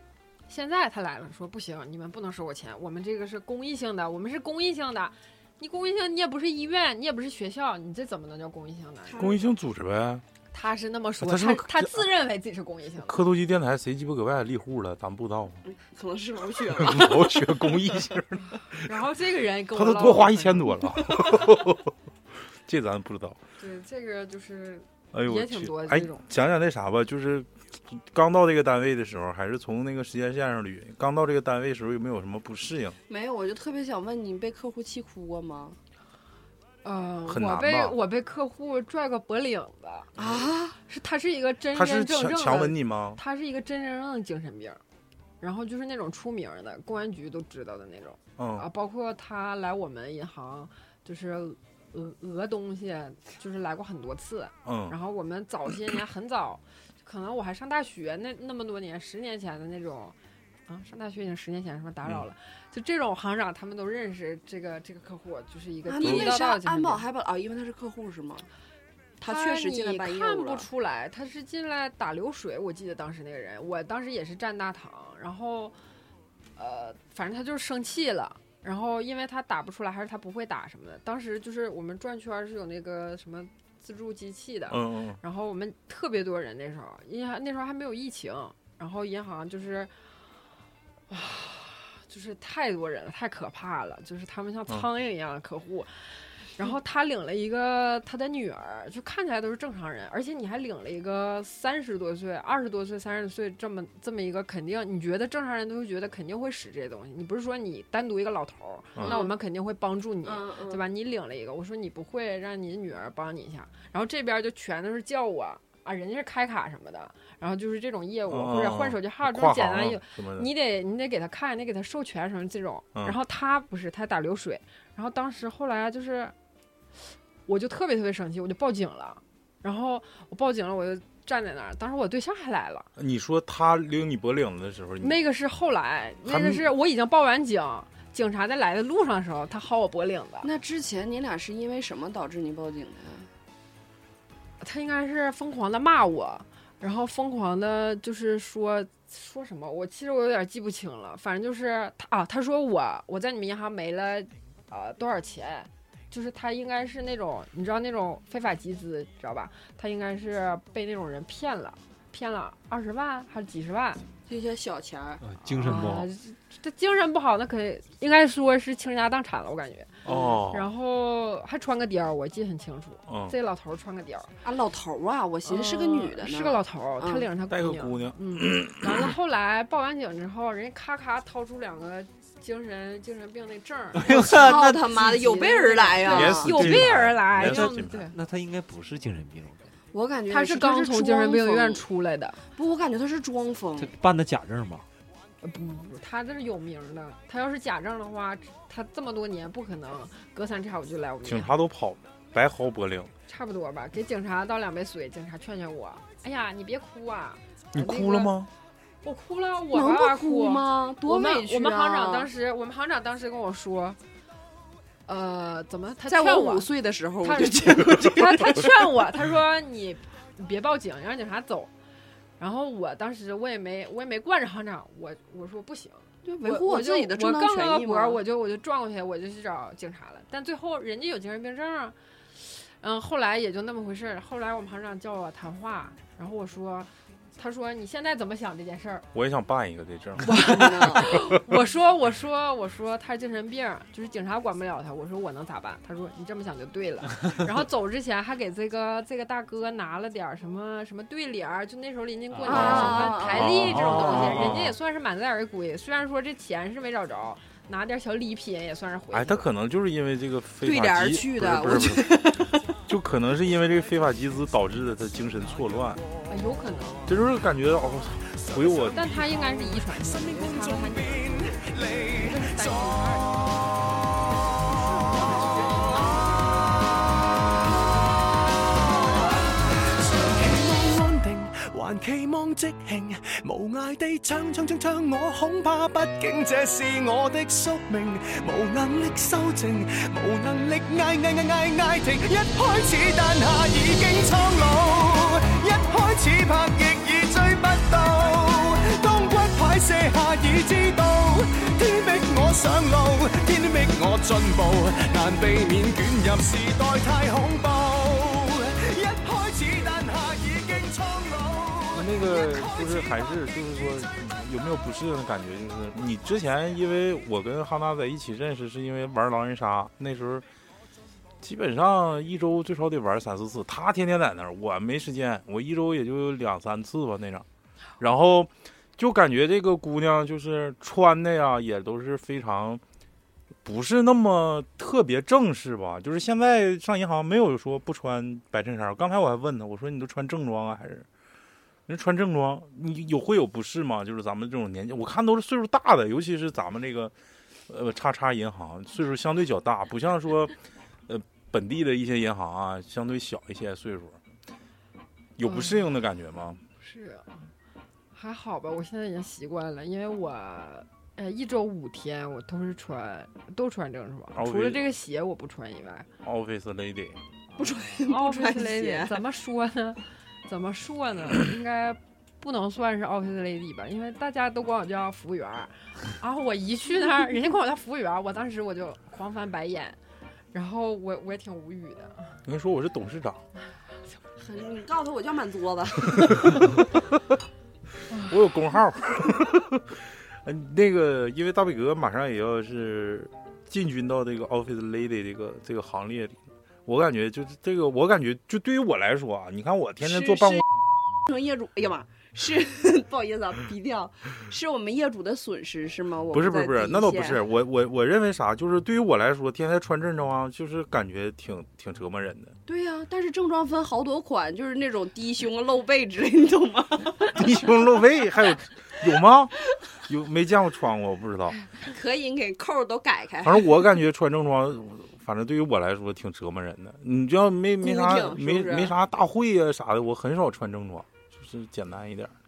现在他来了，说不行，你们不能收我钱，我们这个是公益性的，我们是公益性的。你公益性，你也不是医院，你也不是学校，你这怎么能叫公益性呢？公益性组织呗。他是那么说，啊他是他不是他自认为自己是公益性的。磕头机电台谁鸡巴搁外立户了？咱不知道 吗？可能是流血了。 老学公益性，然后这个人跟他我都唠多花了一千多了， 这咱不知道。对，这个就是哎呦，也我挺去多的哎这种，讲讲那啥吧，就是刚到这个单位的时候，还是从那个时间线上捋。刚到这个单位的时候，有没有什么不适应？没有，我就特别想问你，被客户气哭过吗？呃，很我难被吧我被客户拽过脖领子，啊，是他是一个真他是真正强正强的吻你吗？他是一个真真正正的精神病儿，然后就是那种出名儿的，公安局都知道的那种啊，嗯，包括他来我们银行，就是讹讹东西，就是来过很多次。嗯然后我们早些年很早，可能我还上大学那那么多年，十年前的那种。啊，上大学已经十年前，什么打嗯扰了？就这种行长，他们都认识这个这个客户，就是一个啊，地那地为道道啥的精安神病保儿。还把啊？因为他是客户是吗？确实进来办你业看务不了。出来，他是进来打流水。我记得当时那个人，我当时也是站大堂，然后，呃，反正他就是生气了。然后因为他打不出来，还是他不会打什么的。当时就是我们转圈儿是有那个什么自助机器的，嗯然后我们特别多人那时候，银行那时候还没有疫情，然后银行就是，哇，就是太多人了，太可怕了，就是他们像苍蝇一样的客户。然后他领了一个他的女儿，就看起来都是正常人，而且你还领了一个三十多岁、二十多岁、三十岁这么这么一个，肯定你觉得正常人都会觉得肯定会使这些东西。你不是说你单独一个老头儿，嗯那我们肯定会帮助你，嗯嗯，对？吧？你领了一个，我说你不会，让你女儿帮你一下。然后这边就全都是叫我啊，人家是开卡什么的，然后就是这种业务、嗯或者嗯嗯换手机号嗯，这种跨简行单业啊务，什么的，你得你得给他看，你得给他授权什么这种。嗯然后他不是他打流水，然后当时后来啊就是，我就特别特别生气，我就报警了。然后我报警了，我就站在那儿。当时我对象还来了，你说他拎你脖领子的时候，你那个是后来，那还个没是我已经报完警，警察在来的路上的时候，他薅我脖领子。那之前你俩是因为什么导致你报警的？他应该是疯狂的骂我，然后疯狂的就是说说什么，我其实我有点记不清了，反正就是他啊，他说我我在你们银行没了呃多少钱。就是他应该是那种，你知道那种非法集资，知道吧？他应该是被那种人骗了，骗了二十万还是几十万，这些小钱儿，啊精神不好啊，这精神不好，那可以应该说是倾家荡产了，我感觉。哦，然后还穿个貂儿，我记得很清哦楚。嗯，这老头儿穿个貂儿，啊，老头儿啊，我寻思是个嗯女的呢，是个老头儿，他嗯领着他带个姑娘。姑娘，嗯，完了后来报完警之后，人家咔咔掏出两个精神精神病那 证儿，哎呦操 那他妈的，有备而来呀、连死有金备牌而来，连要死么金牌对。那他应该不是精神病，我感觉他是是刚从精神病院装疯，出来的，不，我感觉他是装疯他，办的假证吧？呃不不不，他这是有名儿的。他要是假证的话，他这么多年不可能隔三差五就来我们警家，察都跑了，白毫脖领，差不多吧。给警察倒两杯水，警察劝劝我。哎呀，你别哭啊！你呃那哭了个吗？我哭了，我能哇不哇哭？吗？多我们委屈啊！我们行长当时，我们行长当时跟我说，呃，怎么他在劝我我五岁的时候，他我就见过这他个。他劝我，他说你你别报警，让警察走。然后我当时我也没我也没惯着行长，我我说不行，就维我护我自己的就我正刚当权刚益脖儿嘛。 我就我就转过去，我就去找警察了。但最后人家有精神病证啊，嗯，后来也就那么回事儿。后来我们行长叫我谈话，然后我说。他说：“你现在怎么想这件事儿我也想办一个这证， 真的？”我说：“我说我说他精神病，就是警察管不了他。”我说：“我能咋办？”他说：“你这么想就对了。”然后走之前还给这个这个大哥拿了点儿什么什么对联儿，就那时候临近过年啊什么台历这种东啊啊西，啊人家也算是满载而归。虽然说这钱是没找着，拿点小礼品也算是回去了。哎，他可能就是因为这个非对联法儿集去不的是不是不是就可能是因为这个非法集资导致了他精神错乱，哎有可能，这就是感觉哦，回我但他应该是遗传性的，因为他和他女儿这是单亲二安定，還期望即興，無涯地唱唱唱唱，我恐怕畢竟這是我的宿命，無能力修正，無能力嗌嗌嗌嗌嗌停，一開始誕下已經蒼老，一開始拍翼已追不到，當骨牌卸下已知道，天逼我上路，天逼我進步，難避免捲入時代太恐怖。一開始但下已經蒼老。那个就是还是就是说有没有不适应的感觉？就是你之前因为我跟哈娜在一起认识，是因为玩狼人杀，那时候基本上一周最少得玩三四次，他天天在那儿，我没时间，我一周也就两三次吧那场，然后就感觉这个姑娘就是穿的呀，也都是非常。不是那么特别正式吧？就是现在上银行没有说不穿白衬衫。刚才我还问他，我说你都穿正装啊，还是人穿正装，你有会有不适吗？就是咱们这种年纪，我看都是岁数大的，尤其是咱们这个，呃，叉叉银行岁数相对较大，不像说，呃，本地的一些银行啊，相对小一些岁数，有不适应的感觉吗？是啊，还好吧，我现在已经习惯了，因为我呃一周五天我都是穿都穿正哦装，除了这个鞋我不穿以外。 Office lady，奥菲穿斯雷鞋迪怎么说呢？怎么说呢？应该不能算是奥菲斯雷迪吧，因为大家都管我叫服务员儿。然后我一去那儿，人家管我叫服务员儿，我当时我就狂翻白眼，然后我我也挺无语的。你还说我是董事长，很你告诉他我叫满桌子，我有工号。 嗯，那个，因为大北哥马上也要是进军到这个 Office Lady 这个这个行列里，我感觉就是这个，我感觉就对于我来说啊，你看我天天坐办公，成业主，哎呀妈，是 不好意思啊，低调，是我们业主的损失是吗？我不是们不是不是，在第一那倒不线是，，我我我认为啥，就是对于我来说，天天穿正装啊，就是感觉挺挺折磨人的。 对呀、但是正装分好多款，就是那种低胸露背之类，你懂吗？ 低胸露背还有有吗？有没见过穿过，我不知道。可以，你给扣儿都改开。 反正我感觉穿正装，反正对于我来说挺折磨人的。你就要没没啥固定是没不是啊没啥大会呀、啥的，我很少穿正装，就是简单一点儿。